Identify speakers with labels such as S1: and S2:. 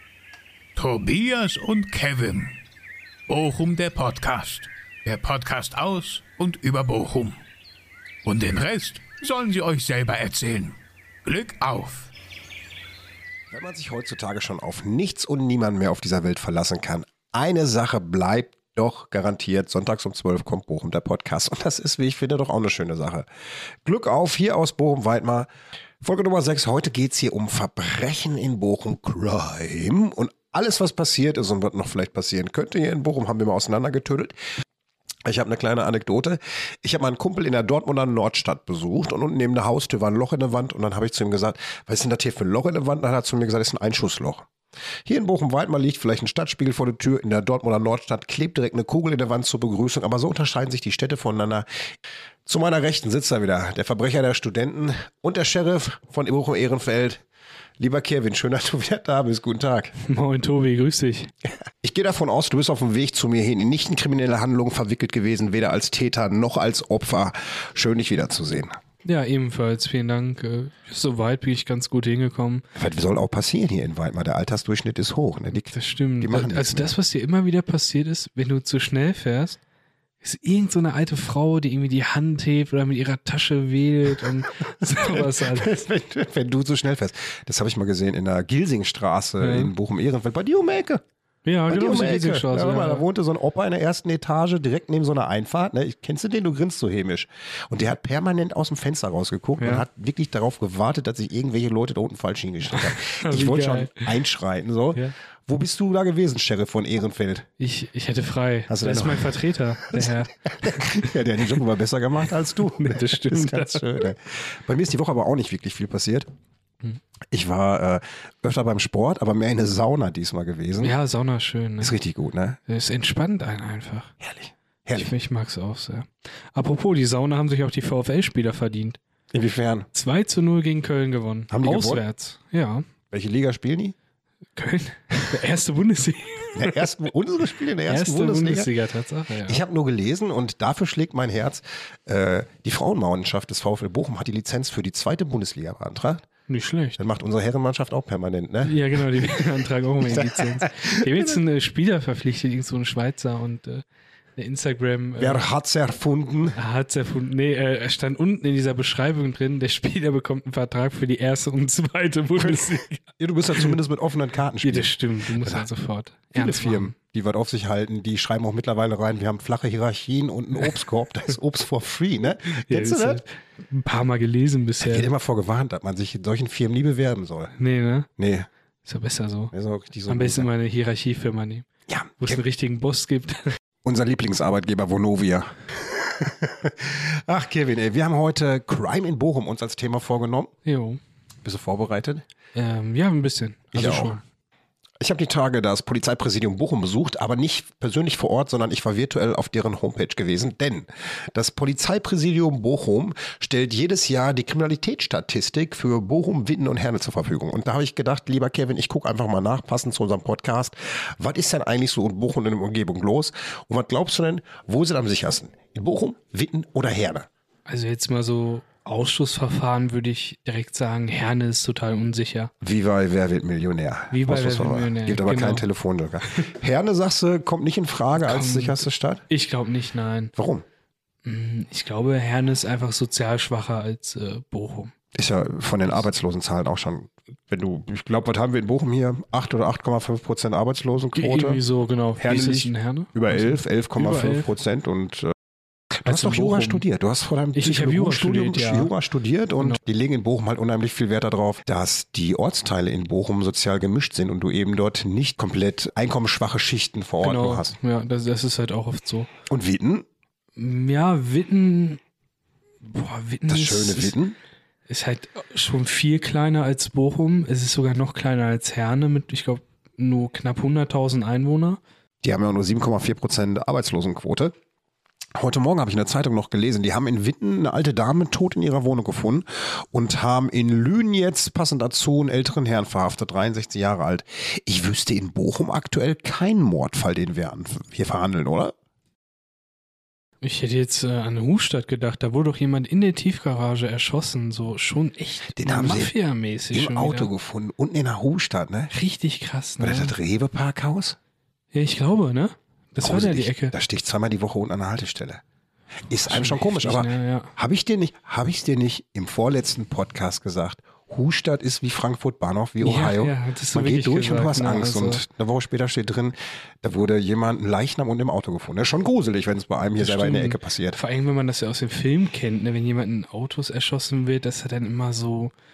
S1: Tobias und Kevin. Bochum der Podcast. Der Podcast aus und über Bochum. Und den Rest sollen sie euch selber erzählen. Glück auf!
S2: Wenn man sich heutzutage schon auf nichts und niemanden mehr auf dieser Welt verlassen kann, eine Sache bleibt doch garantiert. Sonntags um 12 kommt Bochum der Podcast. Und das ist, wie ich finde, doch auch eine schöne Sache. Glück auf hier aus Bochum-Weidmar. Folge Nummer 6. Heute geht es hier um Verbrechen in Bochum, Crime und alles, was passiert ist und was noch vielleicht passieren könnte hier in Bochum, haben wir mal auseinandergetödelt. Ich habe eine kleine Anekdote. Ich habe meinen Kumpel in der Dortmunder Nordstadt besucht und unten neben der Haustür war ein Loch in der Wand und dann habe ich zu ihm gesagt, was ist denn das hier für ein Loch in der Wand? Und dann hat er zu mir gesagt, das ist ein Einschussloch. Hier in Bochum-Weidmar liegt vielleicht ein Stadtspiegel vor der Tür. In der Dortmunder Nordstadt klebt direkt eine Kugel in der Wand zur Begrüßung, aber so unterscheiden sich die Städte voneinander. Zu meiner Rechten sitzt er wieder, der Verbrecher der Studenten und der Sheriff von Bochum-Ehrenfeld. Lieber Kevin, schön, dass du wieder da bist. Guten Tag.
S3: Moin Tobi, grüß dich.
S2: Ich gehe davon aus, du bist auf dem Weg zu mir hin, in nicht in kriminelle Handlungen verwickelt gewesen, weder als Täter noch als Opfer. Schön, dich wiederzusehen.
S3: Ja, ebenfalls, vielen Dank. Äh, Soweit bin ich ganz gut hingekommen.
S2: Was soll auch passieren hier in Weidmar? Der Altersdurchschnitt ist hoch. Ne? Die,
S3: Das stimmt.
S2: Die machen nichts
S3: also das, was dir immer wieder passiert ist, wenn du zu schnell fährst, ist irgend so eine alte Frau, die irgendwie die Hand hebt oder mit ihrer Tasche wedelt und sowas halt. alles.
S2: wenn, wenn du zu schnell fährst. Das habe ich mal gesehen in der Gilsingstraße
S3: Ja.
S2: in Bochum-Ehrenfeld, bei dir um die Ecke.
S3: Ja,
S2: Bei dir
S3: genau,
S2: um
S3: so
S2: die Ecke.
S3: riesig
S2: Ja, guck mal, Da
S3: ja.
S2: wohnte so ein Opa in der ersten Etage, direkt neben so einer Einfahrt. Ne? Ich- Kennst du den? Du grinst so hämisch. Und der hat permanent aus dem Fenster rausgeguckt und
S3: Ja.
S2: hat wirklich darauf gewartet, dass sich irgendwelche Leute da unten falsch hingestellt haben. ich
S3: Wie
S2: wollte schon
S3: geil.
S2: einschreiten. So.
S3: Ja.
S2: Wo bist du da gewesen, Sheriff von Ehrenfeld?
S3: Ich, ich hätte frei.
S2: Hast du
S3: das
S2: denn
S3: ist
S2: noch-
S3: mein Vertreter, der Herr.
S2: ja, der hat den Job aber besser gemacht als du.
S3: Nee, das stimmt.
S2: ist ganz schön. Ey. Bei mir ist die Woche aber auch nicht wirklich viel passiert.
S3: Hm.
S2: Ich war äh, öfter beim Sport, aber mehr in der Sauna diesmal gewesen.
S3: Ja, Sauna ist schön. Ne?
S2: Ist richtig gut, ne?
S3: Es entspannt einen einfach.
S2: Herrlich.
S3: Ich,
S2: Herrlich.
S3: ich mag es auch sehr. Apropos, die Sauna haben sich auch die VfL-Spieler verdient.
S2: Inwiefern?
S3: 2 zu 0 gegen Köln gewonnen.
S2: Haben die gewonnen?
S3: Auswärts. Ja.
S2: Welche Liga spielen die?
S3: Köln. Der erste Bundesliga.
S2: In der ersten, unsere Spiele in der ersten
S3: erste
S2: Bundesliga.
S3: Bundesliga, Tatsache. Ja.
S2: Ich habe nur gelesen und dafür schlägt mein Herz, äh, die Frauenmannschaft des VfL Bochum hat die Lizenz für die zweite Bundesliga beantragt.
S3: Nicht schlecht.
S2: Dann macht unsere Herrenmannschaft auch permanent, ne?
S3: Ja, genau, die Antrag auch mal in Lizenz. Die haben jetzt einen äh, Spieler verpflichtet, irgend so einen Schweizer und äh, der Instagram äh,
S2: Wer hat's erfunden?
S3: hat's erfunden. Nee, äh, er stand unten in dieser Beschreibung drin, der Spieler bekommt einen Vertrag für die erste und zweite Bundesliga.
S2: Ja, du bist ja zumindest mit offenen Karten
S3: ja,
S2: spielen.
S3: das stimmt, du musst halt sofort.
S2: Viele
S3: ernst machen.
S2: Firmen, die was auf sich halten, die schreiben auch mittlerweile rein, wir haben flache Hierarchien und einen Obstkorb, da ist Obst for free, ne?
S3: Ja,
S2: Kennst
S3: ist
S2: du das?
S3: halt Ein paar Mal gelesen bisher.
S2: Wird immer vorgewarnt, dass man sich in solchen Firmen nie bewerben soll.
S3: Nee, ne?
S2: Nee,
S3: Ist ja besser so.
S2: das ist auch richtig so.
S3: Am besten mal eine Hierarchiefirma nehmen,
S2: Ja,
S3: wo es einen richtigen Boss gibt.
S2: Unser Lieblingsarbeitgeber Vonovia. Ach, Kevin, ey, wir haben heute Crime in Bochum uns als Thema vorgenommen.
S3: jo.
S2: Bist du vorbereitet?
S3: Ähm, ja, ein bisschen.
S2: Ich auch. Ich habe die Tage das Polizeipräsidium Bochum besucht, aber nicht persönlich vor Ort, sondern ich war virtuell auf deren Homepage gewesen, denn das Polizeipräsidium Bochum stellt jedes Jahr die Kriminalitätsstatistik für Bochum, Witten und Herne zur Verfügung. Und da habe ich gedacht, lieber Kevin, ich gucke einfach mal nach, passend zu unserem Podcast, was ist denn eigentlich so in Bochum und in der Umgebung los? Und was glaubst du denn, wo sind am sichersten? In Bochum, Witten oder Herne?
S3: Also jetzt mal so Ausschussverfahren würde ich direkt sagen, Herne ist total unsicher.
S2: Wie bei Wer wird Millionär?
S3: Wie bei Wer wird
S2: Ausschlussverfahren.
S3: Millionär,
S2: Gibt aber
S3: genau.
S2: keinen Telefonjoker. Herne, sagst du, kommt nicht in Frage als sicherste Stadt?
S3: Ich glaube nicht, nein.
S2: Warum?
S3: Hm, Ich glaube, Herne ist einfach sozial schwacher als äh, Bochum.
S2: Ist ja von den Arbeitslosenzahlen auch schon, wenn du, ich glaube, was haben wir in Bochum hier? 8 oder 8,5 Prozent
S3: Irgendwie
S2: Arbeitslosenquote?
S3: so, genau.
S2: Herne
S3: Wie ist es
S2: liegt
S3: in Herne?
S2: Über 11,
S3: Über
S2: 11,5
S3: 11.
S2: Prozent und äh, Du
S3: Also
S2: hast doch
S3: in
S2: Jura
S3: Bochum.
S2: studiert. Du hast vor deinem
S3: Ich- ich hab Jura
S2: Psychologiestudium
S3: studiert, ja.
S2: Jura studiert und
S3: Genau.
S2: die legen in Bochum halt unheimlich viel Wert darauf, dass die Ortsteile in Bochum sozial gemischt sind und du eben dort nicht komplett einkommensschwache Schichten vor Ort
S3: Genau.
S2: nur hast.
S3: Ja, das, das ist halt auch oft so. Mm,
S2: Und Witten,
S3: Ja, Witten. Boah, Witten
S2: das
S3: ist,
S2: schöne
S3: ist,
S2: Witten,
S3: ist halt schon viel kleiner als Bochum. Es ist sogar noch kleiner als Herne mit, ich glaube, nur knapp 100.000 Einwohner.
S2: Die haben ja nur 7,4 Prozent Arbeitslosenquote. Heute Morgen habe ich in der Zeitung noch gelesen, die haben in Witten eine alte Dame tot in ihrer Wohnung gefunden und haben in Lünen jetzt passend dazu einen älteren Herrn verhaftet, 63 Jahre alt. Ich wüsste in Bochum aktuell keinen Mordfall, den wir an, hier verhandeln, oder?
S3: Ich hätte jetzt äh, an Hustadt gedacht, da wurde doch jemand in der Tiefgarage erschossen, so schon echt
S2: Den haben sie
S3: Mafia-mäßig.
S2: Im
S3: schon
S2: Auto
S3: wieder.
S2: gefunden, unten in der Hochstadt, ne?
S3: Richtig krass,
S2: Oder
S3: ne?
S2: das Rewe-Parkhaus?
S3: Ja, ich glaube, ne? Das war ja die
S2: Gruselig.
S3: Ecke.
S2: Da stehe ich zweimal die Woche unten an der Haltestelle. Ist einem schon
S3: schon
S2: komisch,
S3: heftig,
S2: aber
S3: ne? Ja.
S2: habe ich dir nicht, habe ich dir nicht im vorletzten Podcast gesagt, Hustadt ist wie Frankfurt Bahnhof, wie Ohio.
S3: ja, hattest du
S2: Man geht
S3: wirklich
S2: durch und du
S3: gesagt,
S2: hast
S3: ne,
S2: Angst.
S3: also-
S2: Und eine Woche später steht drin, da wurde jemand ein Leichnam und im Auto gefunden. Das ist schon gruselig, wenn es bei einem hier selber in der
S3: Stimmt.
S2: Ecke passiert.
S3: Vor allem, wenn man das ja aus dem Film kennt, ne? wenn jemand in Autos erschossen wird, dass er dann immer so,